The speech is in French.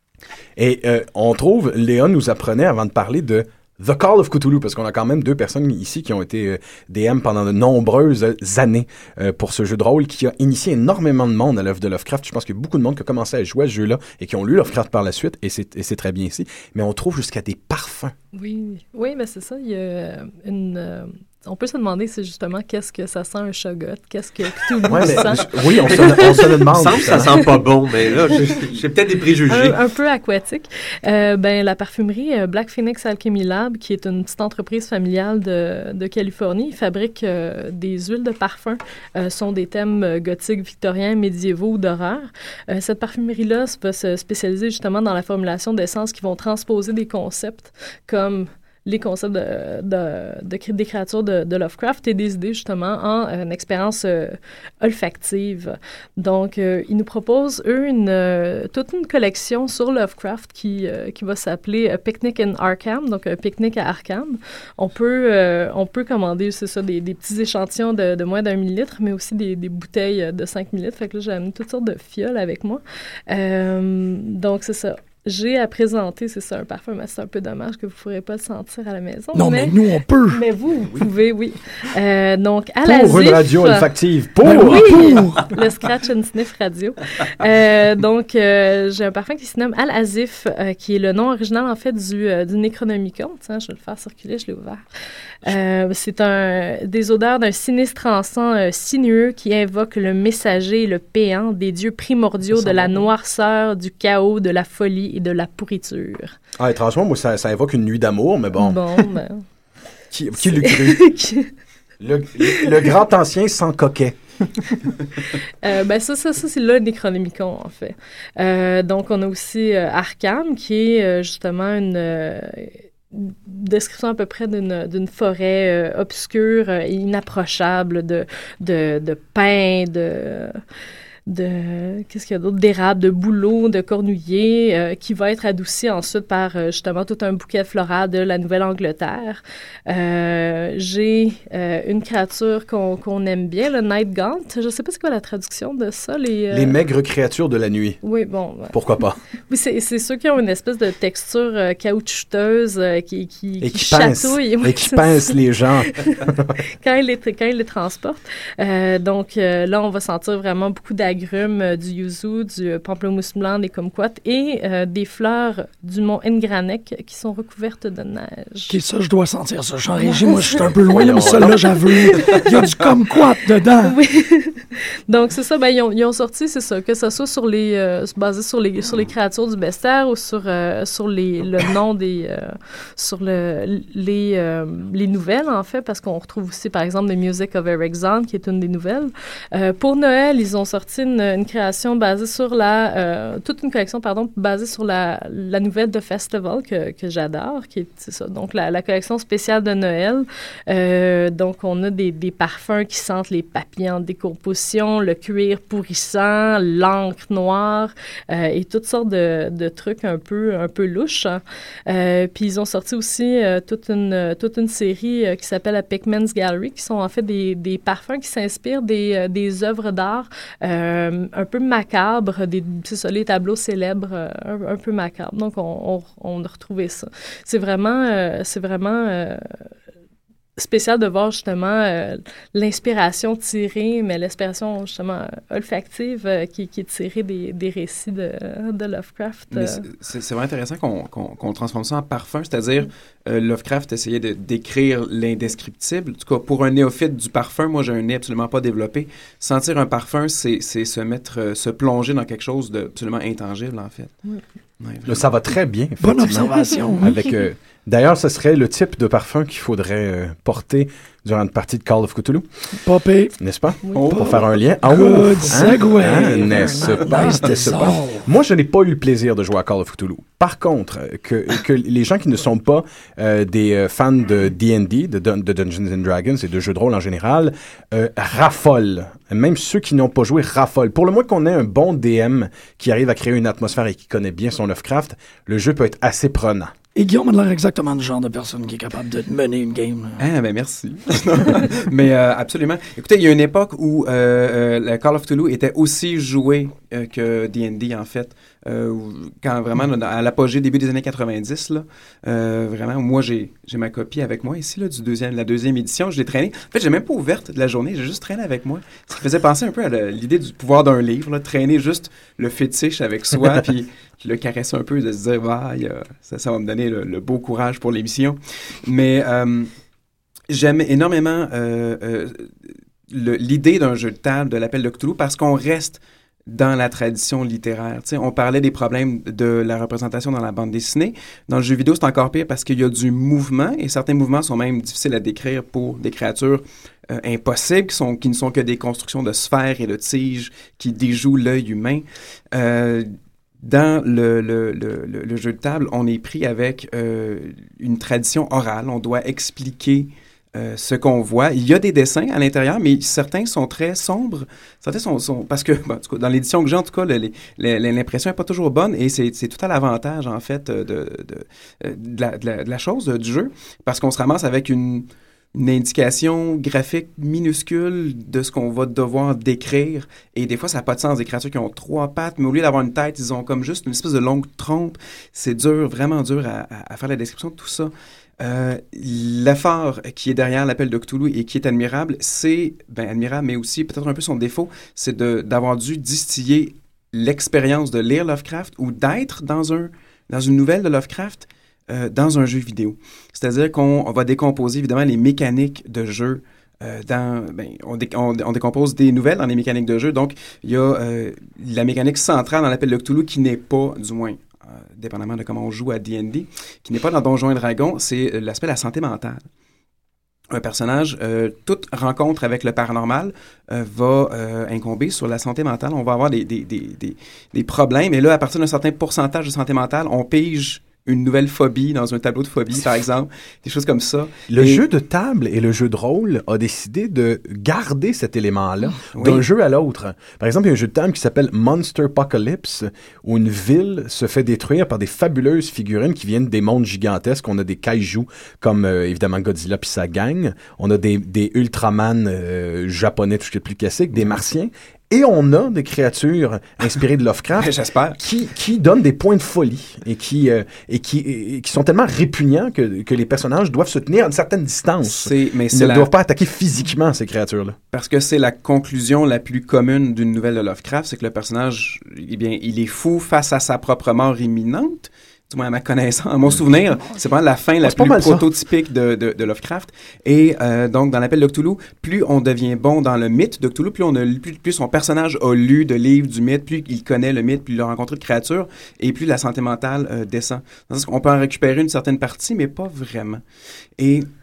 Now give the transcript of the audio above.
Et euh, on trouve, Léon nous apprenait avant de parler de The Call of Cthulhu, parce qu'on a quand même deux personnes ici qui ont été euh, DM pendant de nombreuses années euh, pour ce jeu de rôle qui a initié énormément de monde à l'œuvre de Lovecraft. Je pense qu'il y a beaucoup de monde qui a commencé à jouer à ce jeu-là et qui ont lu Lovecraft par la suite, et c'est très bien ici. Mais on trouve jusqu'à des parfums. Oui, oui, mais c'est ça. Il y a une. Euh on peut se demander, c'est justement qu'est-ce que ça sent un Shoggot, qu'est-ce que Cthulhu ouais, sent? Je, oui, on se, on se le demande. ça, ça sent pas bon, mais là, j'ai peut-être des préjugés. Un, un peu aquatique. Euh, ben, la parfumerie euh, Black Phoenix Alchemy Lab, qui est une petite entreprise familiale de, de Californie, fabrique euh, des huiles de parfum. Euh, sont des thèmes gothiques, victoriens, médiévaux ou d'horreur. cette parfumerie-là va se spécialiser justement dans la formulation d'essences qui vont transposer des concepts comme les concepts de, de, de, des créatures de, Lovecraft et des idées justement en une expérience euh, olfactive. Donc, euh, ils nous proposent, eux, une, euh, toute une collection sur Lovecraft qui, qui va s'appeler Picnic in Arkham, donc un pique-nique à Arkham. On peut, on peut commander, c'est ça, des, des, petits échantillons de, de moins d'un millilitre, mais aussi des, des, bouteilles de 5 millilitres. Fait que là, j'ai amené toutes sortes de fioles avec moi. donc, c'est ça j'ai à présenter, c'est ça, un parfum, mais c'est un peu dommage que vous ne pourrez pas le sentir à la maison. Non, mais, mais nous, on peut. Mais vous, vous pouvez, oui. Euh, donc, à pour la une ZIF, radio olfactive. Pour, ben oui, pour. le Scratch and Sniff Radio. Euh, donc, euh, j'ai un parfum qui se nomme Al-Azif, euh, qui est le nom original, en fait, du, du Necronomicon. Tiens, je vais le faire circuler, je l'ai ouvert. Euh, c'est un, des odeurs d'un sinistre encens euh, sinueux qui invoque le messager et le péant des dieux primordiaux de la bon. noirceur, du chaos, de la folie et de la pourriture. Ah, étrangement, moi, ça, ça évoque une nuit d'amour, mais bon. Bon, ben, Qui, qui l'eût cru? Le, le- le grand ancien sans coquet. Euh, ben ça, ça, ça c'est le Necronomicon, en fait. Euh, donc, on a aussi euh, Arkham, qui est euh, justement une description à peu près d'une forêt obscure et inapprochable de, de, de pins, de de qu'est-ce qu'il y a d'autre? D'érable, de bouleau, de cornouiller, euh, qui va être adouci ensuite par euh, justement tout un bouquet floral de la Nouvelle-Angleterre. Euh, J'ai une créature qu'on qu'on aime bien, le Night Gaunt. Je sais pas c'est quoi la traduction de ça. Les, Les maigres créatures de la nuit. Oui, bon. Pourquoi pas? Oui, c'est c'est ceux qui ont une espèce de texture caoutchouteuse qui, qui, Et qui pincent. chatouille. Oui, Et qui ça. les gens. quand, ils les, quand ils les transportent. Donc là, on va sentir vraiment beaucoup d'agrumes, euh, du yuzu, du pamplemousse blanc, des kumquats et euh, des fleurs du mont Ngranek qui sont recouvertes de neige. OK, ça, je dois sentir ça. Je suis en régie, moi, je suis un peu loin, là, mais celle-là, j'avoue, il y a du kumquat dedans. Oui. Donc, c'est ça. Ben, ils, ont, ils ont sorti, c'est ça, que ce soit sur les, euh, basé sur les, sur les créatures du bestiaire ou sur, euh, sur les, le nom des. euh, sur le, les, euh, les nouvelles, en fait, parce qu'on retrouve aussi, par exemple, The Music of Eric Zahn, qui est une des nouvelles. Euh, pour Noël, ils ont sorti une, création basée sur la. euh, toute une collection, pardon, basée sur la, la nouvelle de Festival que, que j'adore, qui est, c'est ça. Donc, la, la collection spéciale de Noël. Euh, donc, on a des, des parfums qui sentent les papiers en décomposition, le cuir pourrissant, l'encre noire euh, et toutes sortes de, de trucs un peu, un peu louches. hein. Puis, ils ont sorti aussi toute, une, toute une série qui s'appelle la Pickman's Gallery, qui sont en fait des, des parfums qui s'inspirent des, des œuvres d'art un peu macabres, des, c'est ça, les tableaux célèbres euh, un, un peu macabres. Donc, on, on, on a retrouvé ça. C'est vraiment, euh, c'est vraiment euh, spécial de voir justement euh, l'inspiration tirée, mais l'inspiration justement euh, olfactive euh, qui, qui est tirée des, des récits de, de Lovecraft. Mais euh. c'est- c'est c'est vraiment intéressant qu'on qu'on- qu'on transforme ça en parfum, c'est-à-dire euh, Lovecraft essayait de décrire l'indescriptible. En tout cas, pour un néophyte du parfum, moi j'ai un nez absolument pas développé. Sentir un parfum, c'est c'est se mettre, euh, se plonger dans quelque chose d'absolument intangible en fait. Oui. Ouais, ça va très bien. Bonne observation. Avec, euh, D'ailleurs, ce serait le type de parfum qu'il faudrait euh, porter durant une partie de Call of Cthulhu, Popé. n'est-ce pas? Oui. Oh, pour faire un lien. Ah, Good oh, hein? segue. Hein, n'est-ce pas? Nice N'est-ce pas? Moi, je n'ai pas eu le plaisir de jouer à Call of Cthulhu. Par contre, que, que les gens qui ne sont pas euh, des euh, fans de D&D, de, Dun- de Dungeons and Dragons et de jeux de rôle en général, euh, raffolent. Même ceux qui n'ont pas joué raffolent. Pour le moins qu'on ait un bon DM qui arrive à créer une atmosphère et qui connaît bien son Lovecraft, le jeu peut être assez prenant. Et Guillaume a l'air exactement du genre de personne qui est capable de mener une game. Ah, ben merci. Mais euh, absolument. Écoutez, il y a une époque où euh, euh, Call of Cthulhu était aussi joué que D&D, en fait. Euh, quand vraiment, à l'apogée début des années 90, là, euh, vraiment, moi, j'ai ma copie avec moi ici, là, du deuxième, de la deuxième édition. Je l'ai traînée. En fait, j'ai même pas ouverte de la journée, j'ai juste traîné avec moi. Ça faisait penser un peu à l'idée du pouvoir d'un livre, là, traîner juste le fétiche avec soi, puis le caresser un peu, de se dire, ah, a- ça, ça va me donner le, le beau courage pour l'émission. Mais... euh, J'aime énormément euh, euh, l'idée d'un jeu de table de l'appel de Cthulhu parce qu'on reste dans la tradition littéraire. Tu sais, on parlait des problèmes de la représentation dans la bande dessinée. Dans le jeu vidéo, c'est encore pire parce qu'il y a du mouvement et certains mouvements sont même difficiles à décrire pour des créatures euh, impossibles qui, ne sont que des constructions de sphères et de tiges qui déjouent l'œil humain. Euh, dans le jeu de table, on est pris avec euh, une tradition orale. On doit expliquer euh, ce qu'on voit. Il y a des dessins à l'intérieur, mais certains sont très sombres. Certains sont, parce que dans l'édition que j'ai, en tout cas, l'impression n'est pas toujours bonne et c'est tout à l'avantage en fait de, de, de, la, chose euh, du jeu parce qu'on se ramasse avec une indication graphique minuscule de ce qu'on va devoir décrire. Et des fois, ça n'a pas de sens. Des créatures qui ont trois pattes, mais au lieu d'avoir une tête, ils ont comme juste une espèce de longue trompe. C'est dur, vraiment dur à faire la description de tout ça. Euh, L'effort qui est derrière l'appel de Cthulhu et qui est admirable, c'est, ben, admirable, mais aussi peut-être un peu son défaut, c'est d'avoir dû distiller l'expérience de lire Lovecraft ou d'être dans, un, dans une nouvelle de Lovecraft euh, dans un jeu vidéo. C'est-à-dire qu'on on va décomposer évidemment les mécaniques de jeu. euh, ben, on, dé- on- on décompose des nouvelles dans les mécaniques de jeu. Donc, il y a la mécanique centrale dans l'appel de Cthulhu qui n'est pas, du moins, dépendamment de comment on joue à D&D, qui n'est pas dans Donjons et Dragons, c'est euh, l'aspect de la santé mentale. Un personnage, euh, toute rencontre avec le paranormal euh, va euh, incomber sur la santé mentale. On va avoir des, des problèmes. Et là, à partir d'un certain pourcentage de santé mentale, on pige une nouvelle phobie dans un tableau de phobie, par exemple. Des choses comme ça. Le Et- jeu de table et le jeu de rôle a décidé de garder cet élément-là Oui. d'un jeu à l'autre. Par exemple, il y a un jeu de table qui s'appelle Monster Apocalypse, où une ville se fait détruire par des fabuleuses figurines qui viennent des mondes gigantesques. On a des kaijus comme euh, évidemment Godzilla puis sa gang. On a des, des Ultraman euh, japonais, tout ce qui est plus classique, des martiens. Et on a des créatures inspirées de Lovecraft qui, qui donnent des points de folie et qui, euh, et qui, et qui sont tellement répugnants que, que les personnages doivent se tenir à une certaine distance. Mais Ils ne la, doivent pas attaquer physiquement ces créatures-là. parce que c'est la conclusion la plus commune d'une nouvelle de Lovecraft, c'est que le personnage, eh bien, il est fou face à sa propre mort imminente. Du moins à ma connaissance, à mon souvenir, c'est pas la fin la plus prototypique de, de, de Lovecraft. Et euh, donc, dans l'appel de Cthulhu, plus on devient bon dans le mythe de Cthulhu, plus, on a, plus, plus son personnage a lu de livres du mythe, plus il connaît le mythe, plus il a rencontré de créatures, et plus la santé mentale euh, descend. On peut en récupérer une certaine partie, mais pas vraiment. Et